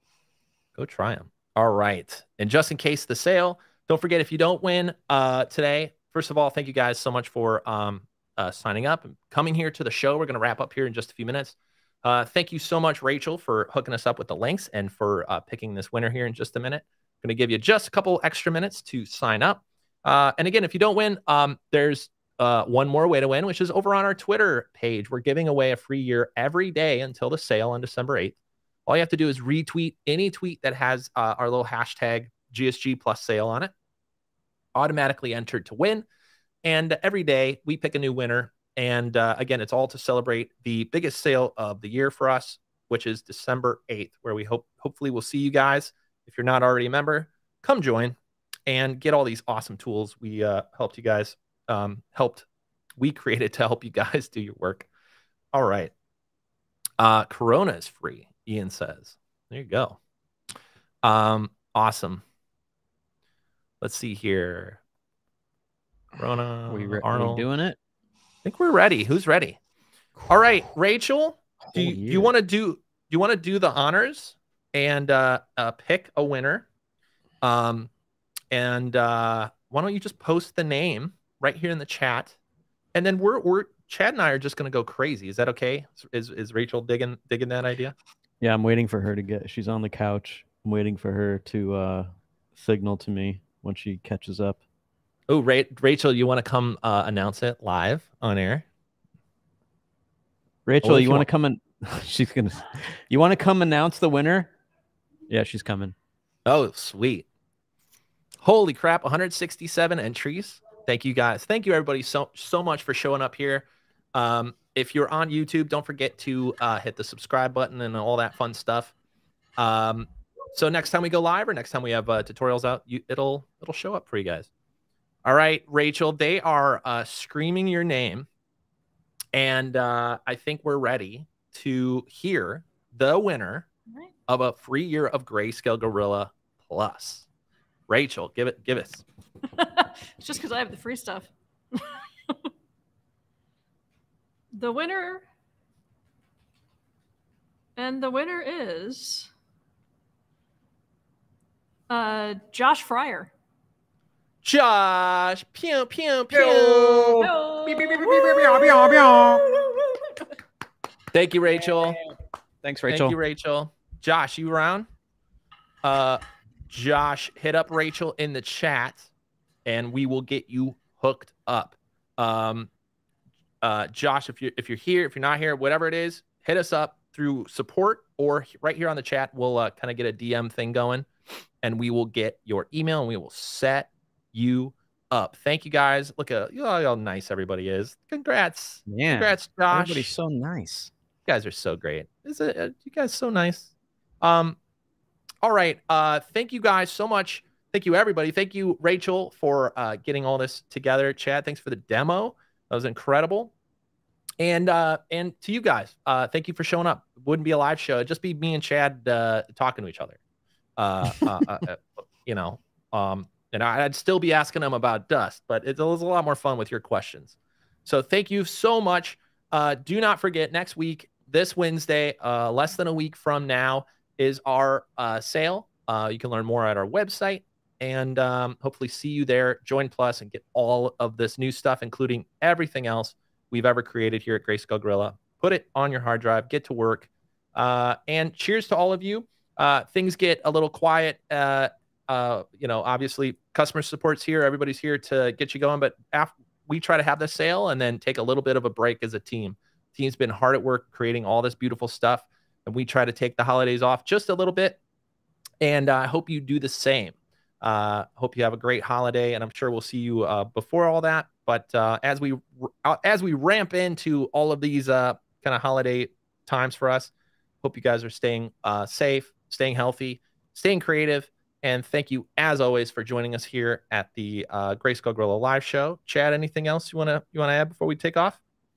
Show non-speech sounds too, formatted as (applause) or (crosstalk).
Go try them all right. And just in case the sale don't forget if you don't win uh today first of all thank you guys so much for um uh, signing up and coming here to the show. We're going to wrap up here in just a few minutes uh, thank you so much, Rachel, for hooking us up with the links and for uh, picking this winner here in just a minute. I'm going to give you just a couple extra minutes to sign up. Uh, and again, if you don't win, um, there's uh, one more way to win, which is over on our Twitter page. We're giving away a free year every day until the sale on December 8th. All you have to do is retweet any tweet that has uh, our little hashtag GSG plus sale on it, automatically entered to win. And every day we pick a new winner and uh, again, it's all to celebrate the biggest sale of the year for us, which is December 8th, where we hope hopefully we'll see you guys. If you're not already a member, come join and get all these awesome tools we uh, helped you guys um, helped we created to help you guys (laughs) do your work. All right. Uh, Corona is free, Ian says. There you go. Um, awesome. Let's see here. Corona, we Arnold. we doing it think we're ready. Who's ready? All right, Rachel. Do you, you want to do? Do you want to do the honors and uh, uh, pick a winner? Um, and uh, why don't you just post the name right here in the chat, and then we're we're Chad and I are just gonna go crazy. Is that okay? Is is Rachel digging digging that idea? Yeah, I'm waiting for her to get. She's on the couch. I'm waiting for her to uh, signal to me when she catches up. Oh, Ra- Rachel, you want to come uh, announce it live on air? Rachel, you, you want to come and (laughs) she's gonna. You want to come announce the winner? Yeah, she's coming. Oh, sweet! Holy crap! 167 entries. Thank you guys. Thank you everybody so so much for showing up here. Um, if you're on YouTube, don't forget to uh, hit the subscribe button and all that fun stuff. Um, so next time we go live or next time we have uh, tutorials out, you, it'll it'll show up for you guys. All right, Rachel, they are uh, screaming your name. And uh, I think we're ready to hear the winner right. of a free year of Greyscale Gorilla Plus. Rachel, give it, give us. (laughs) it's just because I have the free stuff. (laughs) the winner, and the winner is uh, Josh Fryer. Josh. Pew, pew, pew. Hello. Thank you, Rachel. Thanks, Rachel. Thank you, Rachel. Josh, you around? Uh, Josh, hit up Rachel in the chat, and we will get you hooked up. Um, uh, Josh, if you're, if you're here, if you're not here, whatever it is, hit us up through support or right here on the chat. We'll uh, kind of get a DM thing going, and we will get your email and we will set you up. Thank you guys. Look at you know how nice everybody is. Congrats, yeah. congrats, Josh. Everybody's so nice. You guys are so great. Is it? Uh, you guys so nice. Um, all right. Uh, thank you guys so much. Thank you everybody. Thank you Rachel for uh, getting all this together. Chad, thanks for the demo. That was incredible. And uh, and to you guys, uh, thank you for showing up. Wouldn't be a live show. It'd just be me and Chad uh, talking to each other. Uh, uh, uh, (laughs) uh, you know, um, and I'd still be asking them about dust, but it was a lot more fun with your questions. So thank you so much. Uh, do not forget next week, this Wednesday, uh, less than a week from now, is our uh, sale. Uh, you can learn more at our website and um, hopefully see you there. Join Plus and get all of this new stuff, including everything else we've ever created here at Greyscale Gorilla. Put it on your hard drive, get to work. Uh, and cheers to all of you. Uh, things get a little quiet. Uh, uh, you know, obviously, customer support's here. Everybody's here to get you going. But after we try to have the sale and then take a little bit of a break as a team. Team's been hard at work creating all this beautiful stuff, and we try to take the holidays off just a little bit. And I hope you do the same. Uh, hope you have a great holiday, and I'm sure we'll see you uh, before all that. But uh, as we uh, as we ramp into all of these uh, kind of holiday times for us, hope you guys are staying uh, safe, staying healthy, staying creative, and thank you as always for joining us here at the uh, Greyscale Gorilla live show. Chad, anything else you wanna you wanna add before we take off?